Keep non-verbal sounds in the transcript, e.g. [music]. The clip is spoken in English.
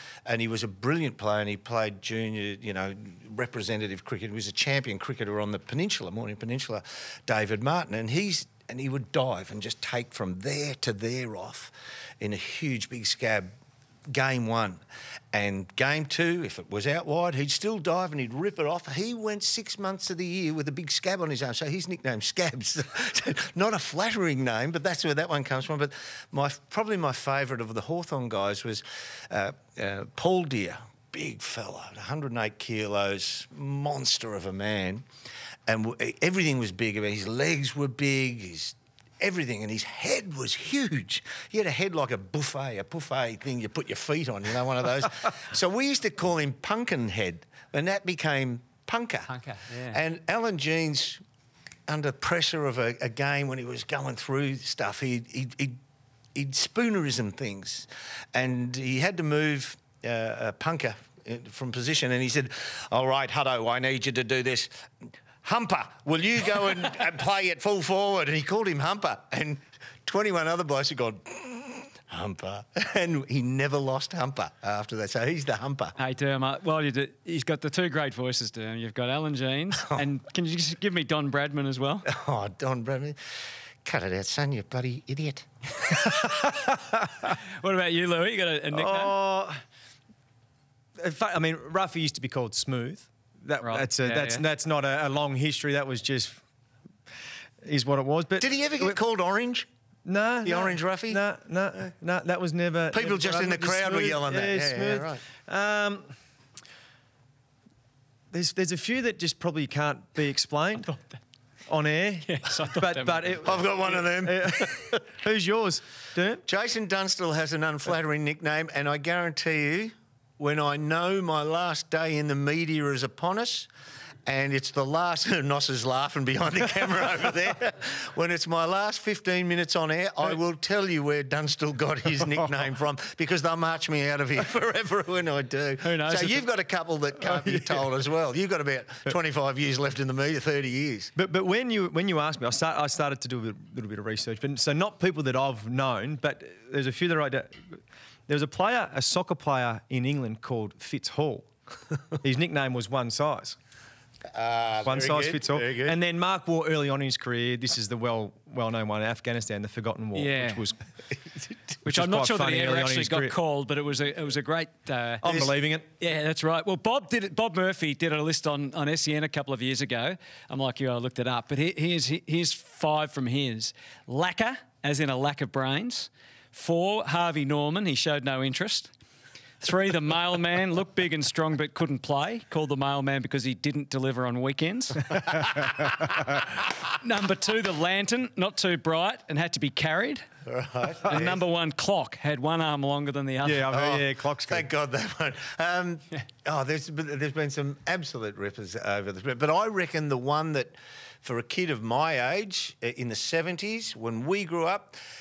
and he was a brilliant player. And he played junior, you know, representative cricket. He was a champion cricketer on the peninsula, Mornington Peninsula, David Martin, and he's and he would dive and just take from there to there off in a huge big scab game one. And game two, if it was out wide, he'd still dive and he'd rip it off. He went six months of the year with a big scab on his arm. So his nickname Scabs. [laughs] Not a flattering name, but that's where that one comes from. But my probably my favourite of the Hawthorn guys was uh, uh, Paul Dear. Big fella, 108 kilos, monster of a man. And everything was big. I mean, his legs were big, his everything, and his head was huge. He had a head like a buffet, a buffet thing you put your feet on, you know, one of those. [laughs] so we used to call him Punkin Head, and that became Punker. Punker, yeah. And Alan Jeans, under pressure of a, a game when he was going through stuff, he'd, he'd, he'd, he'd spoonerism things, and he had to move uh, a punker uh, from position, and he said, "All right, Hutto, I need you to do this." Humper, will you go and, and play at full forward? And he called him Humper, and 21 other blokes had gone, Humper. [laughs] And he never lost Humper after that. So he's the Humper. Hey, Dermot, well, you did, he's got the two great voices, Derm. You've got Alan Jeans, [laughs] and can you just give me Don Bradman as well? [laughs] Oh, Don Bradman. Cut it out, son, you bloody idiot. What about you, Lewis? You got a, a nickname? Oh, in fact, I mean, Roughy used to be called Smooth. That, Right, That's a, yeah, that's yeah. that's not a, a long history. That was just is what it was. But Did he ever get called Orange? No, The no, Orange Roughy? No, no, no. That was never. People never just in the Just crowd were smooth. yelling that. Yeah, Yeah, yeah, smooth. right. Um, there's there's a few that just probably can't be explained [laughs] on air. [laughs] Yes, I but but it, I've got one of them. [laughs] who's yours, Derm? Jason Dunstall has an unflattering nickname, and I guarantee you, when I know my last day in the media is upon us, and it's the last, [laughs] Nos is laughing behind the [laughs] camera over there. When it's my last 15 minutes on air, I will tell you where Dunstall got his [laughs] nickname from because they'll march me out of here forever when I do. Who knows So you've got a couple that oh, can't be told as well. You've got about 25 years left in the media, 30 years. But but when you when you asked me, I start I started to do a little bit of research. But so not people that I've known, but there's a few that I don't. There was a player, a soccer player in England called Fitz Hall. [laughs] His nickname was One Size. Uh, One size good, fits all. And then Mark Waugh early on in his career. This is the well well known one, Afghanistan, the Forgotten War, Yeah. [laughs] which was Which was I'm not sure that funny he ever early on in actually got career. called, but it was a it was a great. Uh, I'm believing it. yeah, that's right. Well, Bob did it. Bob Murphy did a list on on SEN a couple of years ago. I'm like you, I looked it up, but he, here's here's five from his: lacquer, as in a lack of brains. Four, Harvey Norman. He showed no interest. Three, the mailman, [laughs] looked big and strong but couldn't play. Called the mailman because he didn't deliver on weekends. [laughs] number two, the lantern, not too bright and had to be carried. Right. And number one, clock, had one arm longer than the other. Yeah, I've heard, Oh, yeah, clock's good. Thank God that one. Um, oh, there's been- there's been some absolute rippers over the but I reckon the one that, for a kid of my age uh, in the '70s when we grew up.